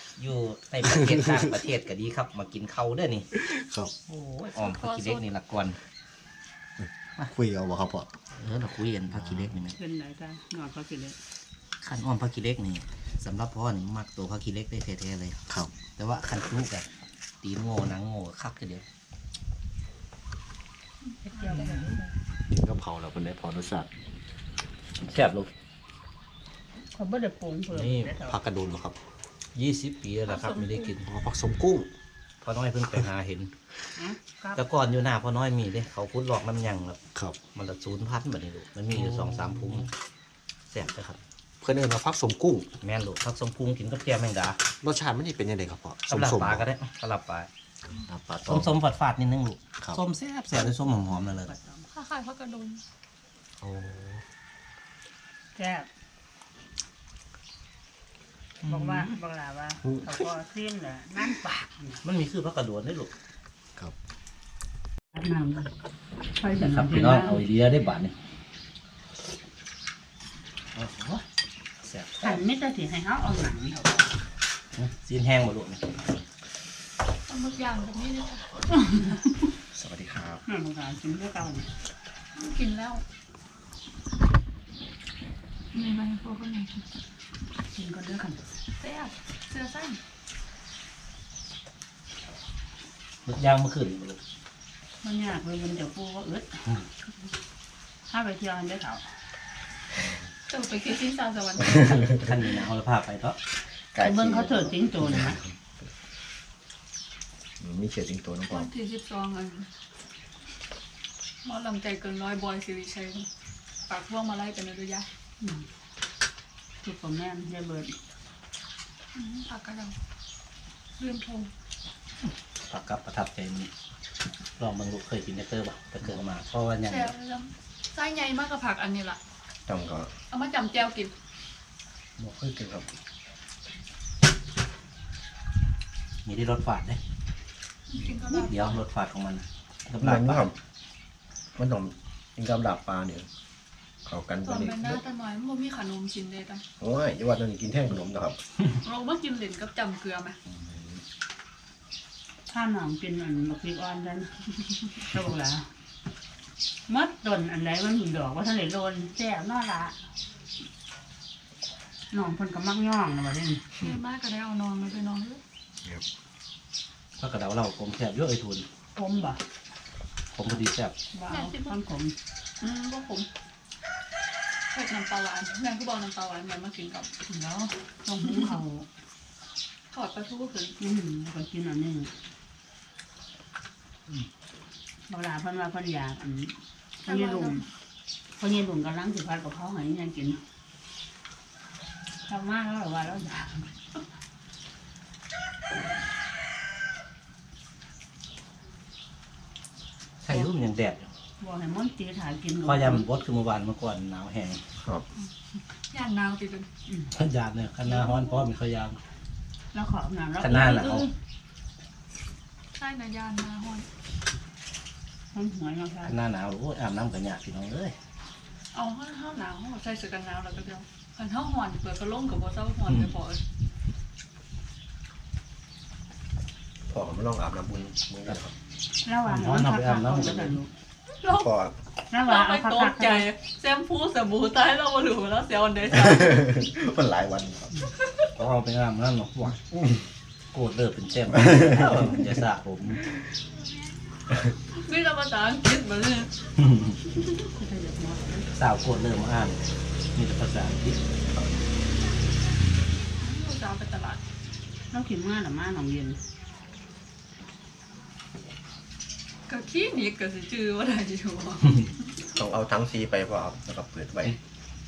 อยู่ในประเทศต่างประเทศก็ดีครับ มากินเขาวเด้อนี่ครับโอ้ยออมผักขี้เล็กนี่ละก่อนคุยเอาบ่ครับพ่อเออเราคุยกันผักขี้เล็กนี่แมั้ยเป็นไหนจ้ะหนอนเขากินเลย ขันอ้อมผักขี้เล็กนี่สำหรับพ่อนี่มักตัวผักขี้เล็กได้แท้ๆเลย ครับ แต่ว่าขันลูกอะตีนโง่หนังโง่คักคือเดียวกินกับเขาแล้วเป็นได้พอรสชาติแซ่บลูกเขาไม่ได้ปรุงเพิ่มนี่ได้เท่าผักกระดูนบ่ครับยี่สิบปีแล้วครับไม่ได้กินอ๋อผักสมกุ้งพ่อน้อยเพิ่งไปหาเห็นอะครับแต่ก่อนอยู่หน้าพ่อน้อยมีเด้เขาพุดหลอกน้ำยังแบบครับ มันละศูนย์พันแบบนี้ลูกมันมีอยู่สองสามพุงแซ่บเลยครับเพื่อนเอิ้นว่าผักสมกุ้งแม่นลูกพักสมพุงกินกับแกงแมงดารสชาติมันนี่เป็นยังไงครับพ่อสำหรับส้มปลาๆก็ได้สำหรับปลาน้ำปลาตส้อมงส้มฝาดฝาดๆนิดนึงลูกครับ ส้มแซ่บแซ่บด้วยส้มหอมๆนั่นเลยคล้ายๆผักกระดุมโอ้แซ่บบอกว่าบอกลาว่าเขาก็ซิมเลยนั่นปากเนี่ยมันมีคือพักกระโดดได้ลูกครับน้ำไปจัครับพี่น้องเอาไอเดียได้บาทนี่โอ้โห แซ่บขันไม่ได้สิให้เขาเอาหนังเขาซีนแห้งบ่ลูกนี่เอาหมึกย่างแบบนี้เลยจ้ะสวัสดีครับหนังของการกินด้วยกันเนี่ยกินแล้วมีใบโฟก็ไหนกินกินก็ด้วยกันแซ่บเสื้อสั้นมึกย่างเมื่อคืนนี่บ่ลูกมันยากเลยมันจะปูก็อึดถ้าไปเที่ยวกันได้เขา เจ้าไปคิดที่ซาวสวรรค์ขั้นนี้นะเอาละพาไปเถอะไปเบิ้งเขาเถิดจิ้งโจรนะมีเขียดสิงโตน้องปอวัมนที่สิบสองอันหมอลำใจเกินร้อยบอยสิริชัยปากพ่วงมาไล่เป็นอนุญาตทุกคนแม่นยายเบิร์ดอืมปากกระเราลืมโทรผักกับประทับใจมันลองเบางลูกเคยกินเนเตอร์ป่ะแต่เกิดมาเพราะว่าอย่างแซ่บเลยไส้ใหญ่มากกับผักอันนี้ล่ะ จำก็เอามาจำแจวกินบอกเคยกินครับมีที่รสฝาดเด้กินก็นิได้ดเดียวรสฝาดของมันกับหลาลับงปลาครับมันต้องกินกับลาบปลาเนี่ยเข้ากันตกัอนนนี่เป็นหน้าตาน้อยมันบ่มีขนมกินเลยจ้ะโอ้ยอย่าว่าตอนนี้กินแท่งขนมนะครับเรามากินเหรียญกับจำเกลือไหมถ้าหนองกินอันบักพริกอ่อนนั้นเจ้าบอกแล้ว มัดต้นอันใดมันหุ่นดอกว่าทะเลโลนแซ่บน่าละน้องเพิ่นก็มักย่องนะว่าเด่นเยอะมากก็ได้เอานอนมาไปนอนเลยก็กระเดาเราผมแซ่บเยอะไอ้ทุนผมบ่ผมพอดีแซ่บบ่เอาต้นผมอืมก็ผมเผ็ดน้ำปลาหวานแม่ก็บอกน้ำปลาหวานเหมือนมากินกับแล้วต้องหุงเขาวทอดปลาทูก็ขึ้นอืมแล้วก็กินอันนี้ เวลาเพิ่นว่าเพิ่นอยากอันเพิ่นยี่ลุงเพิ่นยี่ลุงกำลังสิพัดกับเขาวให้ยังกินทำมากแล้วหรือว่าแล้วอยากใช่รุ่มยังแดดอยู่บอกให้มันตีถ่ายกินข้อยำบดคือเมื่อวานเมื่อก่อนหนาวแห้งครับย่างนาวติดเลยข้อยำเนี่ยคณะฮ้อนเพราะมีข้อยแล้วขอบน้ำแล้วคณะน่ะเอาใช่นะย่างนาห้อย มันหัวเราใช่ำคณะหนาวโอ้ยอาบน้ำกันยากพี่น้องเอ้ยเอาห้าห้าหนาวใส่เสื้อกันหนาวแล้วก็เดียวคันเท้าห่อนเปิดกระล่มกับบ่เจ้าห่อนไปพอเอ้ยพ่อผมไม่ลองอาบน้ำบุญเหมือนกันครับระหว่างมันพักๆก่อนก็จะรู้เราพ่อระหว่างไปเอาตพักกใจแซมพูสบู่ใต้เราบ่รู้แล้วเสียวันเดซ่ามันหลายวันครับก็เอาไปอาบน้ำหนอกหวานโกรธเลิกเป็นแช่มจะสระผม มีแต่ภาษาอังกฤษบ่เลยสาวโกรธเริ่มอ่านมีแต่ภาษาอังกฤษภาษาไปตลาดเราขิมมาหรือมาหนองเย็นก็ขี้หนีก็สิจื้อว่าได้อยู่ต้องเอาทั้งซีไปพ่อครับแล้วก็เปิดไว้